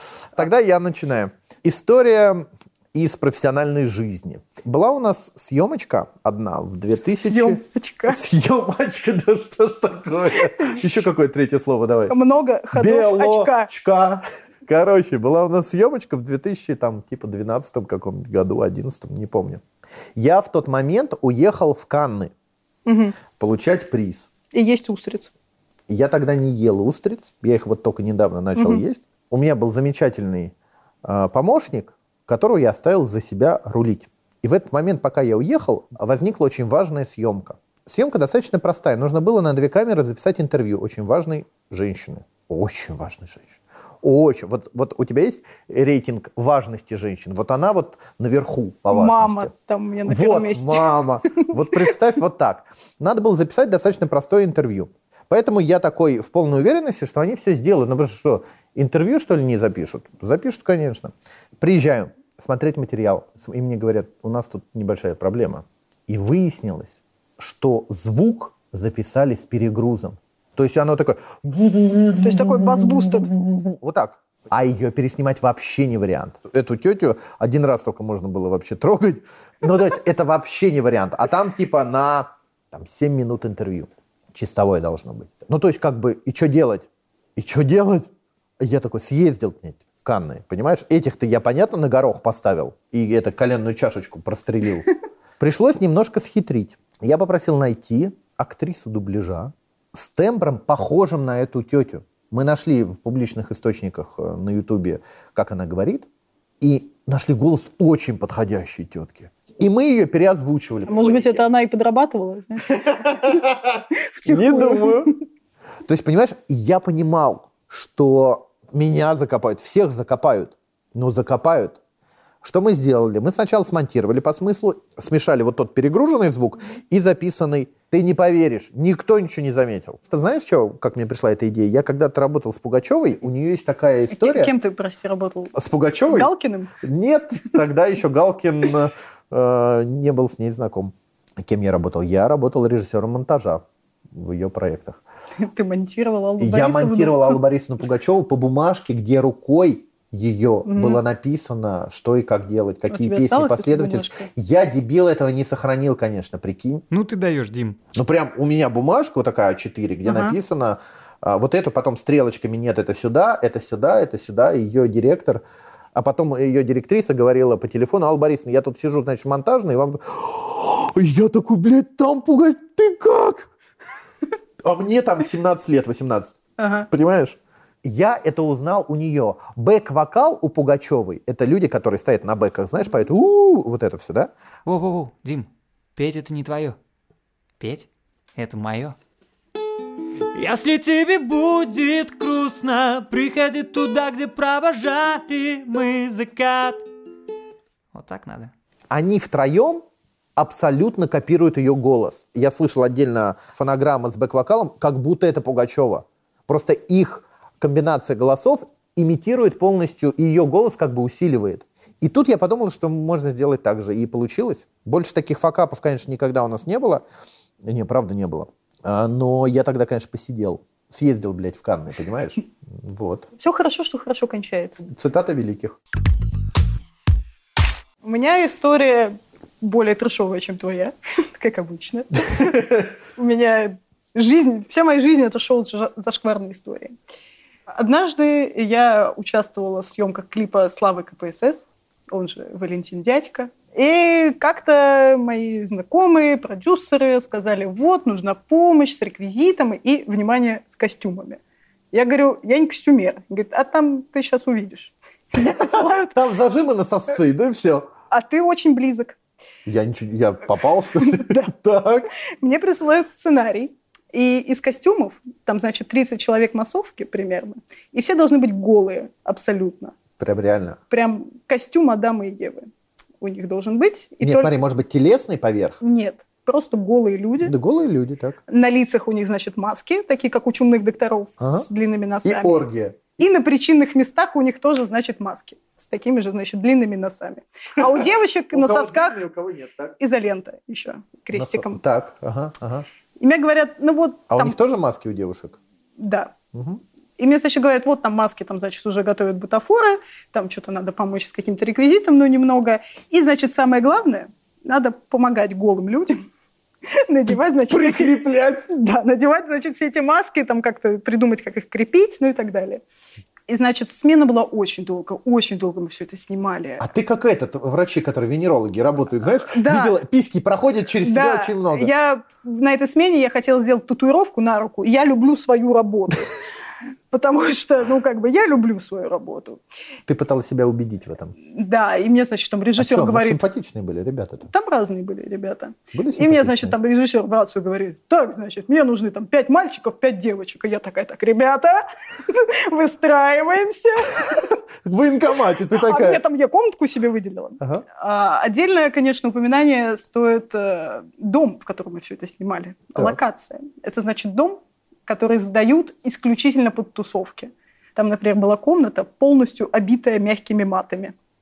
Тогда я начинаю. История из профессиональной жизни. Была у нас съемочка одна в 2000... Съемочка. Съемочка, да что ж такое? Еще какое третье слово давай. Много ходов очка. Белочка. Короче, была у нас съемочка в 2000, там, типа, 12 каком-то году, 11 не помню. Я в тот момент уехал в Канны получать приз. И есть устриц. Я тогда не ел устриц, я их вот только недавно начал есть. У меня был замечательный э, помощник, которого я оставил за себя рулить. И в этот момент, пока я уехал, возникла очень важная съемка. Съемка достаточно простая. Нужно было на две камеры записать интервью очень важной женщины. Очень важной женщины. Очень. Вот, вот у тебя есть рейтинг важности женщин? Вот она вот наверху по важности. Мама там у меня на А Вот, первом месте. мама. Вот представь вот так. Надо было записать достаточно простое интервью. Поэтому я такой в полной уверенности, что они все сделают. Ну, потому что, что, интервью, что ли, не запишут? Запишут, конечно. Приезжаю смотреть материал. И мне говорят, у нас тут небольшая проблема. И выяснилось, что звук записали с перегрузом. То есть оно такое... То есть такой бас-бустер. Вот так. А ее переснимать вообще не вариант. Эту тетю один раз только можно было вообще трогать. Но то есть, это вообще не вариант. А там типа на там, 7 минут интервью. Чистовое должно быть. Ну то есть как бы и что делать? И что делать? Я такой съездил к ней в Канны, понимаешь? Этих-то я, понятно, на горох поставил. И это коленную чашечку прострелил. Пришлось немножко схитрить. Я попросил найти актрису дубляжа с тембром, похожим на эту тетю. Мы нашли в публичных источниках э, на Ютубе, как она говорит, и нашли голос очень подходящей тетки. И мы ее переозвучивали. А Может быть, это она и подрабатывала, знаешь? Не Втихую. думаю. То есть, понимаешь, я понимал, что меня закопают, всех закопают, но закопают. Что мы сделали? Мы сначала смонтировали по смыслу, смешали вот тот перегруженный звук и записанный. Ты не поверишь, никто ничего не заметил. Ты знаешь, что, как мне пришла эта идея? Я когда-то работал с Пугачевой, у нее есть такая история. Кем ты, прости, работал? С Пугачевой? Галкиным? Нет, тогда еще Галкин э, не был с ней знаком. Кем я работал? Я работал режиссером монтажа в ее проектах. Ты монтировал Аллу Я Борисовну? монтировал Аллу Борисовну Пугачеву по бумажке, где рукой ее было написано, что и как делать, какие тебя песни осталась эта последовательно. бумажка? Я, дебил, этого не сохранил, конечно, прикинь. Ну ты даешь, Дим. Ну, прям у меня бумажка вот такая А4, где Ага. написано а, вот эту потом стрелочками нет, это сюда, это сюда, это сюда, ее директор. А потом ее директриса говорила по телефону, Алла Борисовна, я тут сижу, значит, в монтажной, и вам... «А Я такой, блядь, там пугать, ты как? А мне там 17 лет, 18. Ага. Понимаешь? Я это узнал у нее. Бэк-вокал у Пугачевой – это люди, которые стоят на бэках, знаешь, поют «у-у-у», вот это все, да? Воу-воу-воу, Дим, петь это не твое. Петь это мое. Если тебе будет грустно, приходи туда, где провожали мы закат. Вот так надо. они втроем абсолютно копируют ее голос. Я слышал отдельно фонограмма с бэк-вокалом, как будто это Пугачева. Просто их комбинация голосов имитирует полностью, и ее голос как бы усиливает. И тут я подумал, что можно сделать так же. И получилось. Больше таких факапов, конечно, никогда у нас не было. Не, правда, не было. А, Но я тогда, конечно, посидел. Съездил, блядь, в Канны, понимаешь? Вот. Все хорошо, что хорошо кончается. Цитата великих. У меня история более трешовая, чем твоя, как обычно. У меня жизнь, вся моя жизнь это шоу за- зашкварные истории. Однажды я участвовала в съемках клипа Славы КПСС, он же Валентин Дядька. И как-то мои знакомые, продюсеры сказали, вот, нужна помощь с реквизитом и, внимание, с костюмами. Я говорю, я не костюмер. Говорит, а там ты сейчас увидишь. Меня посылают, Там зажимы на сосцы, да и все. а ты очень близок. Я ничего, я попал, что ли? Так. Мне присылают сценарий. И из костюмов, там, значит, 30 человек массовки примерно, и все должны быть голые абсолютно. Прям реально. Прям костюм Адама и Евы у них должен быть. И Нет, только- смотри, может быть, телесный поверх? Нет. Просто голые люди. Да голые люди, так. На лицах у них, значит, маски, такие, как у чумных докторов Ага. с длинными И носами. оргия. И на причинных местах у них тоже, значит, маски с такими же, значит, длинными носами. А у девочек на сосках у кого нет, так? изолента еще крестиком. Так, ага, ага. И мне говорят, ну вот А у там... них тоже маски у девушек? Да. Мгм. И мне, значит, говорят, вот там маски, там, значит, уже готовят бутафоры, там что-то надо помочь с каким-то реквизитом, но немного. И, значит, самое главное, надо помогать голым людям надевать, значит, эти- Прикреплять. да, надевать, значит, все эти маски, там как-то придумать, как их крепить, ну и так далее. И, значит, смена была очень долго, очень долго мы все это снимали. А ты как этот, врачи, которые венерологи работают, знаешь, Да. видела, письки проходят через тебя очень много. Я на этой смене я хотела сделать татуировку на руку. Я люблю свою работу. Потому что, ну, как бы, я люблю свою работу. Ты пыталась себя убедить в этом. Да, и мне, значит, там режиссер а чё, мы говорит... симпатичные были ребята-то. Там разные были ребята. Были И мне, симпатичные? значит, там режиссер в рацию говорит, так, значит, мне нужны там пять мальчиков, пять девочек. И я такая, так, ребята, выстраиваемся. В военкомате ты А мне такая. там я комнатку себе выделила. Ага. А, Отдельное, конечно, упоминание стоит э, дом, в котором мы все это снимали. Так. Локация. Это значит дом, который сдают исключительно под тусовки. Там, например, была комната, полностью обитая мягкими матами.